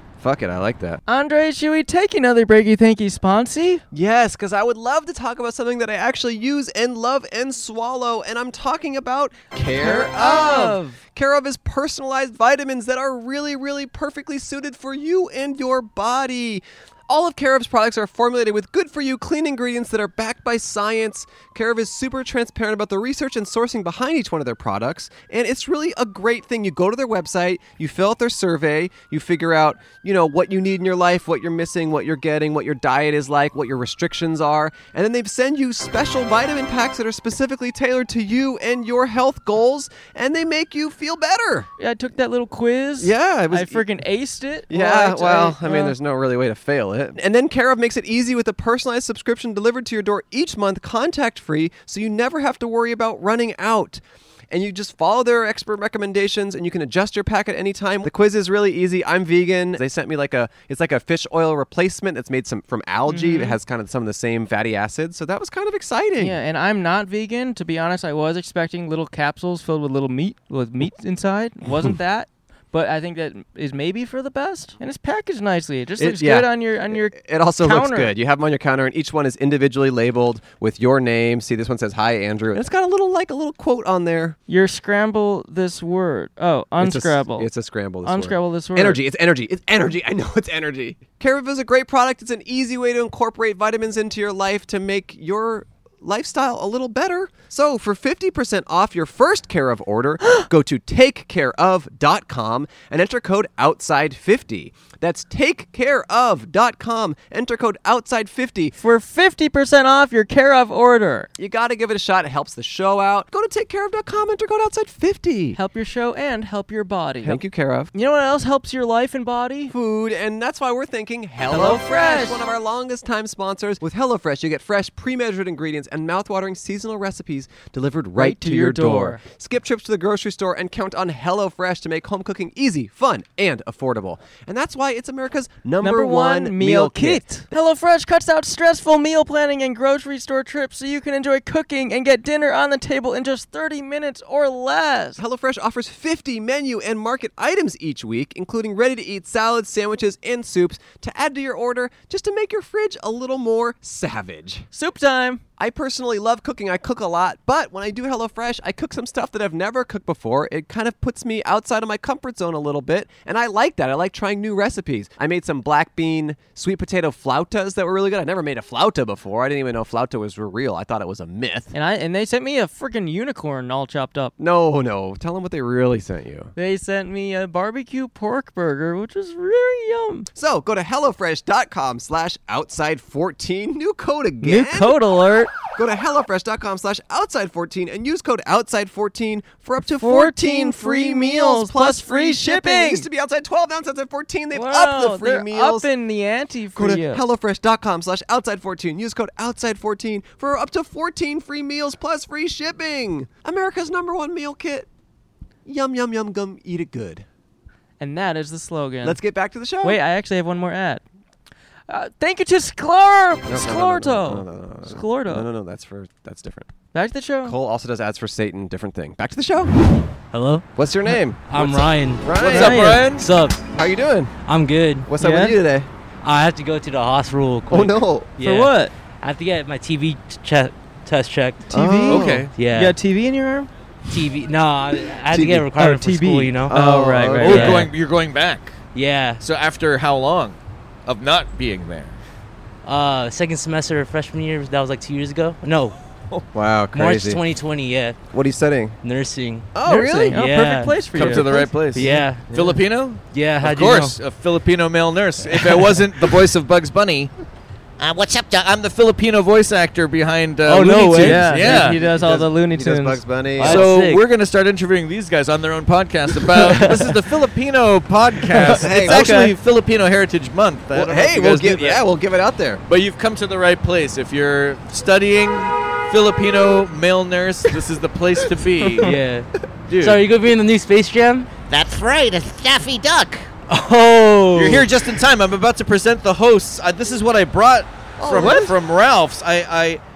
Fuck it, I like that. Andre, should we take another breaky thanky sponsy? Yes, because I would love to talk about something that I actually use and love and swallow, and I'm talking about Care of. Care of is personalized vitamins that are really, really perfectly suited for you and your body. All of Care of's products are formulated with good for you, clean ingredients that are backed by science. Care of is super transparent about the research and sourcing behind each one of their products, and it's really a great thing. You go to their website, you fill out their survey, you figure out, you know, what you need in your life, what you're missing, what you're getting, what your diet is like, what your restrictions are, and then they send you special vitamin packs that are specifically tailored to you and your health goals, and they make you feel better. Yeah, I took that little quiz. Yeah, it was- I freaking aced it. Yeah, Well, I- well, I I- mean, uh, there's no really way to fail it. And then Care of makes it easy with a personalized subscription delivered to your door each month, contact free, so you never have to worry about running out. And you just follow their expert recommendations and you can adjust your pack at any time. The quiz is really easy. I'm vegan. They sent me like a it's like a fish oil replacement that's made some from algae. It has kind of some of the same fatty acids. So that was kind of exciting. Mm-hmm. Yeah, and I'm not vegan. To be honest, I was expecting little capsules filled with little meat with meat inside. Wasn't that? But I think that is maybe for the best, and it's packaged nicely. It just It- looks yeah. good on your on your. It also looks counter. good. You have them on your counter, and each one is individually labeled with your name. See, this one says "Hi, Andrew," and it's got a little like a little quote on there. Your scramble this word. Oh, It's a s- unscramble. It's a, scramble. This Unscramble word. this word. Energy. It's energy. It's energy. I know it's energy. Care of is a great product. It's an easy way to incorporate vitamins into your life to make your lifestyle a little better. So for 50% off your first care of order, go to takecareof.com and enter code outside50. That's takecareof.com, enter code outside50. For 50% off your care of order. You got to give it a shot. It helps the show out. Go to takecareof.com, enter code outside50. Help your show and help your body. Thank you, Care of. You know what else helps your life and body? food, and that's why we're thinking HelloFresh. HelloFresh, one of our longest time sponsors. With HelloFresh, you get fresh, pre-measured ingredients and mouth-watering seasonal recipes delivered right, to, your door. door. Skip trips to the grocery store and count on HelloFresh to make home cooking easy, fun, and affordable. And that's why it's America's number, Number one, meal kit. HelloFresh cuts out stressful meal planning and grocery store trips so you can enjoy cooking and get dinner on the table in just 30 minutes or less. HelloFresh offers 50 menu and market items each week, including ready to eat salads, sandwiches, and soups to add to your order just to make your fridge a little more savage. Soup time. I personally love cooking. I cook a lot, but when I do HelloFresh, I cook some stuff that I've never cooked before. It kind of puts me outside of my comfort zone a little bit, and I like that. I like trying new recipes. I made some black bean sweet potato flautas that were really good. I never made a flauta before. I didn't even know flauta was real. I thought it was a myth. And I and they sent me a freaking unicorn all chopped up. No, no. Tell them what they really sent you. They sent me a barbecue pork burger, which was really yum. So go to HelloFresh.com slash outside14. New code again. New code alert. Go to HelloFresh.com slash outside14 and use code outside14 for up to 14 free meals plus free shipping. It used to be outside 12, now it's outside 14. They've upped the Wow, free they're meals. upping the ante Go for to you. HelloFresh.com slash outside14. Use code outside14 for up to 14 free meals plus free shipping. America's number one meal kit. Yum, yum, yum, gum. Eat it good. and that is the slogan. Let's get back to the show. Wait, I actually have one more ad. Uh, thank you to No, Sklar no, Sklarto. no, no, no, no, no. Sklarto. No, no, no. That's for that's different. Back to the show. Cole also does ads for Satan. Different thing. Back to the show. Hello, What's your name? I'm What's Ryan. Ryan. What's up, Ryan? What's up? How you doing? I'm good. What's up Yeah? with you today? I have to go to the hospital. Quick. Oh no. Yeah. For what? I have to get my TV che- test checked. TV? Oh. Okay. yeah. You got TV in your arm? TV. No, I, I had to TV. get required for TV. school. You know. Uh. Oh, right, Oh, right, Yeah. you're going. You're going back. yeah. So after how long of not being there? Uh, second semester of freshman year. That was like two years ago. No, Wow, March crazy. 2020. Yeah, What are you studying? nursing. Oh, really? Oh, Yeah. perfect place for Come you. to the right place. Yeah. Filipino? Yeah. How'd of course, a Filipino male nurse. If it wasn't the voice of Bugs Bunny, Uh, what's up, Doc? I'm the Filipino voice actor behind. Uh, Oh, no Looney way. Tunes. Yeah, yeah. He does all the Looney He does Tunes. Bugs Bunny. Wow. So Sick. we're gonna start interviewing these guys on their own podcast about this is the Filipino podcast. Hey, okay. it's actually Filipino Heritage Month. I Well, don't know if hey, you we'll guys knew give that. yeah, we'll give it out there. But you've come to the right place if you're studying Filipino male nurse. This is the place to be, you know? Yeah. dude. So are you gonna be in the new Space Jam? That's right, a Daffy Duck. Oh. You're here just in time. I'm about to present the hosts. Uh, this is what I brought Oh, from what? from Ralph's. I, I